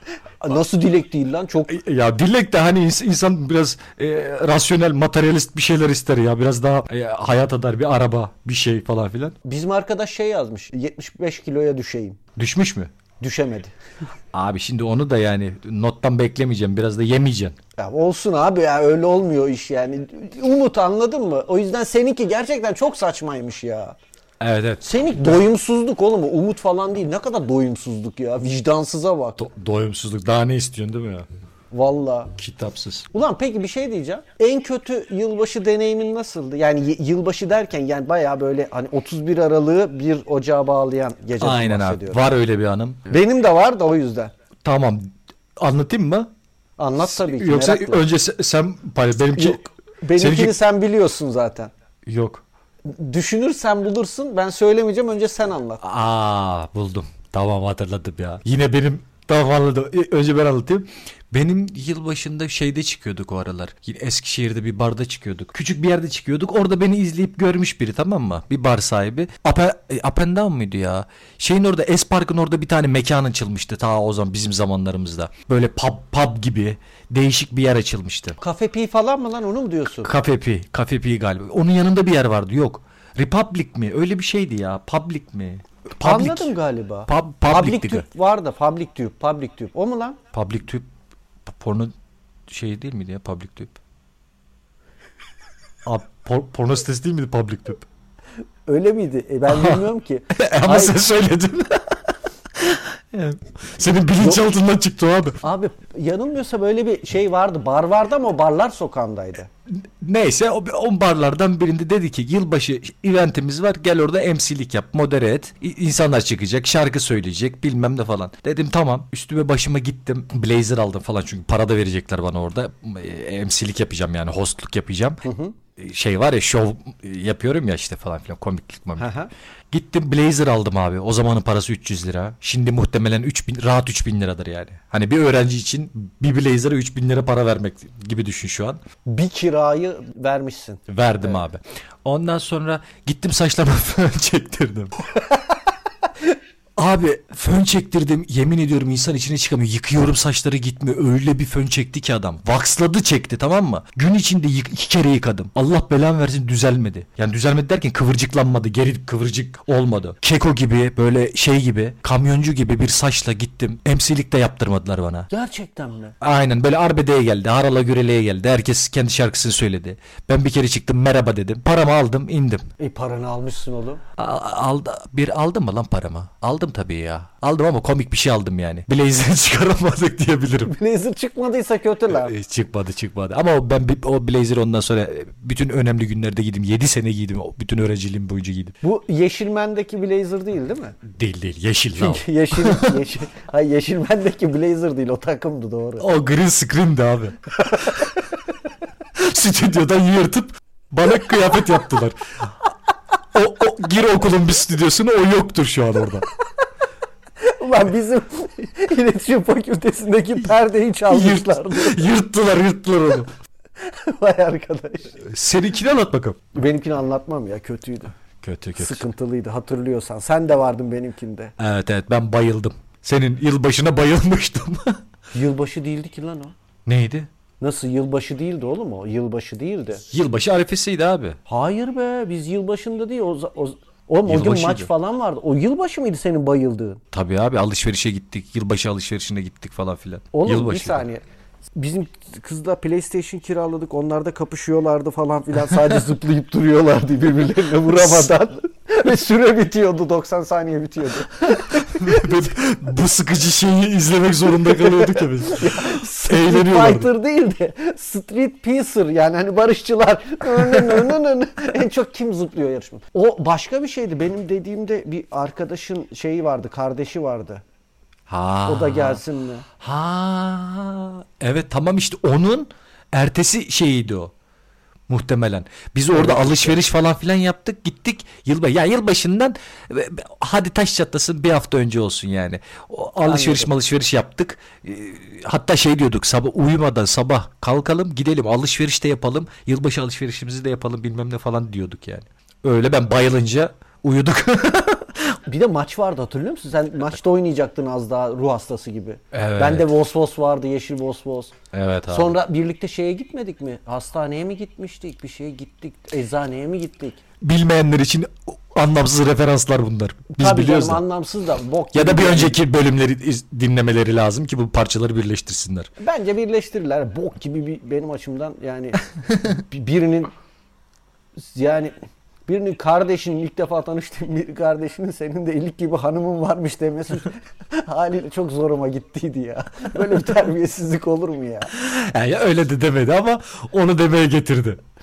Nasıl dilek değil lan? Çok Ya dilek de hani ins- insan biraz e, rasyonel, materyalist bir şeyler ister ya. Biraz daha e, hayat adar bir araba, bir şey falan filan. Bizim arkadaş şey yazmış. 75 kiloya düşeyim. Düşmüş mü? Düşemedi. Abi şimdi onu da yani nottan beklemeyeceğim. Biraz da yemeyeceğim. Ya olsun abi ya öyle olmuyor iş yani. Umut anladın mı? O yüzden seninki gerçekten çok saçmaymış ya. Evet evet. Seninki doyumsuzluk oğlum. o Umut falan değil. Ne kadar doyumsuzluk ya. Vicdansıza bak. Do- doyumsuzluk. Daha ne istiyorsun değil mi ya? Valla. Kitapsız. Ulan peki bir şey diyeceğim. En kötü yılbaşı deneyimin nasıldı? Yani y- yılbaşı derken yani bayağı böyle hani 31 Aralık'ı 1 Ocağa bağlayan gece Aynen abi. bahsediyorum. Var öyle bir anım. Benim de var da o yüzden. Tamam. Anlatayım mı? Anlat tabii ki Yoksa merakla. önce se- sen paylaş. Benimki Yok. Benimkini Seninki- sen biliyorsun zaten. yok. Düşünürsen bulursun. Ben söylemeyeceğim. Önce sen anlat. Aa buldum. Tamam hatırladım ya. Yine benim tamam anladım. E, Önce ben anlatayım. Benim yılbaşında şeyde çıkıyorduk o aralar. Yine Eskişehir'de bir barda çıkıyorduk. Küçük bir yerde çıkıyorduk. Orada beni izleyip görmüş biri tamam mı? Bir bar sahibi. Up, e, up and down muydu ya? Şeyin orada S Park'ın orada bir tane mekan açılmıştı. Ta o zaman bizim zamanlarımızda. Böyle pub, pub gibi değişik bir yer açılmıştı. Kafe pi falan mı lan onu mu diyorsun? Kafe Pi. Kafe Pi galiba. Onun yanında bir yer vardı. Yok. Republic mi? Öyle bir şeydi ya. Public mi? Public. Anladım galiba. Pub- public public'ti tüp var da public tüp, public tüp. O mu lan? Public tüp porno şey değil miydi ya public tüp? Abi, por- porno sitesi değil miydi public tüp? Öyle miydi? E, ben bilmiyorum ki. Ama Ay, sen söyledin. Yani Senin bilinçaltından çıktı o abi. Abi yanılmıyorsa böyle bir şey vardı. Bar vardı ama o barlar sokağındaydı. Neyse o, o barlardan birinde dedi ki yılbaşı eventimiz var gel orada emsilik yap modere et İ- insanlar çıkacak şarkı söyleyecek bilmem ne falan. Dedim tamam üstüme başıma gittim blazer aldım falan çünkü para da verecekler bana orada E, emsilik yapacağım yani hostluk yapacağım. E, Şey var ya şov e, yapıyorum ya işte falan filan komiklik mamiklik. Aha. Gittim blazer aldım abi. O zamanın parası 300 lira. Şimdi muhtemelen 3000 rahat 3000 liradır yani. Hani bir öğrenci için bir blazer'a 3000 lira para vermek gibi düşün şu an. Bir kirayı vermişsin. Verdim abi. Ondan sonra gittim saçlarımı fön çektirdim. Abi fön çektirdim yemin ediyorum insan içine çıkamıyor. Yıkıyorum saçları gitmiyor. Öyle bir fön çekti ki adam. Vaksladı çekti tamam mı? Gün içinde yık- iki kere yıkadım. Allah belamı versin düzelmedi. Yani düzelmedi derken kıvırcıklanmadı. Geri kıvırcık olmadı. Keko gibi böyle şey gibi kamyoncu gibi bir saçla gittim. Emsilik de yaptırmadılar bana. Gerçekten mi? Aynen böyle arbedeye geldi. Harala güreleye geldi. Herkes kendi şarkısını söyledi. Ben bir kere çıktım merhaba dedim. Paramı aldım indim. E paranı almışsın oğlum. A- Aldı, bir aldım mı lan paramı? Aldım tabii ya. Aldım ama komik bir şey aldım yani. Blazer'ı çıkaramadık diyebilirim. Blazer çıkmadıysa kötü lan. E, çıkmadı çıkmadı. Ama o, ben bir- o blazer ondan sonra e, bütün önemli günlerde giydim. 7 sene giydim. O Bütün öğrenciliğim boyunca giydim. Bu Yeşilmen'deki Blazer değil değil mi? Değil değil yeşil lan. o. Çünkü Yeşil, yeşil, hayır, Yeşilmen'deki Blazer değil o takımdı doğru. O green screen'di abi. Stüdyodan yırtıp bana kıyafet yaptılar. O, o gir okulun bir stüdyosuna o yoktur şu an orada. Ulan bizim iletişim fakültesindeki perdeyi çalmışlardı. Yırt- yırttılar yırttılar onu. Vay arkadaş. Seninkini anlat bakalım. Benimkini anlatmam ya kötüydü. Kötü kötü. Sıkıntılıydı hatırlıyorsan. Sen de vardın benimkinde. Evet evet ben bayıldım. Senin yılbaşına bayılmıştım. Yılbaşı değildi ki lan o. Neydi? Nasıl yılbaşı değildi oğlum o? Yılbaşı değildi. Yılbaşı arifesiydi abi. Hayır Hayır be biz yılbaşında değil. O, za- o, oğlum o gün Yılbaşıydı. maç falan vardı. O yılbaşı mıydı senin bayıldığın? Tabii abi alışverişe gittik. Yılbaşı alışverişine gittik falan filan. Oğlum Yılbaşı. bir saniye. Bizim kızla PlayStation kiraladık. Onlar da kapışıyorlardı falan filan. Sadece zıplayıp duruyorlardı birbirlerine vuramadan. Ve süre bitiyordu. 90 saniye bitiyordu. Bu sıkıcı şeyi izlemek zorunda kalıyorduk ya biz. Street Eğleniyorlardı. Fighter değil de Street Pacer yani hani barışçılar en çok kim zıplıyor yarışma. O başka bir şeydi. Benim dediğimde bir arkadaşın şeyi vardı, kardeşi vardı. Ha. O da gelsin mi? Ha. Evet tamam işte onun ertesi şeyiydi o. Muhtemelen. Biz orada alışveriş falan filan yaptık. Gittik yılba ya yılbaşından e, e, hadi taş çatlasın bir hafta önce olsun yani. O alışveriş Anladım. alışveriş yaptık. E, Hatta şey diyorduk sabah uyumadan sabah kalkalım gidelim alışveriş de yapalım. Yılbaşı alışverişimizi de yapalım bilmem ne falan diyorduk yani. Öyle ben bayılınca uyuduk. Bir de maç vardı hatırlıyor musun? Sen maçta oynayacaktın az daha ruh hastası gibi. Evet. Ben de Vos Vos vardı, yeşil Vos Vos. evet Sonra birlikte şeye gitmedik mi? Hastaneye mi gitmiştik? Bir şeye gittik. Eczaneye mi gittik? bilmeyenler için anlamsız referanslar bunlar. Biz Tabii biliyoruz canım da. anlamsız da bok Ya da gibi bir yani. önceki bölümleri iz- dinlemeleri lazım ki bu parçaları birleştirsinler. Bence birleştirirler. Bok gibi bir, benim açımdan yani bi- birinin yani birinin kardeşinin ilk defa tanıştığın bir kardeşinin senin de ilik gibi hanımın varmış demesi haliyle çok zoruma gittiydi ya. Böyle bir terbiyesizlik olur mu ya? Yani ya öyle de demedi ama onu demeye getirdi.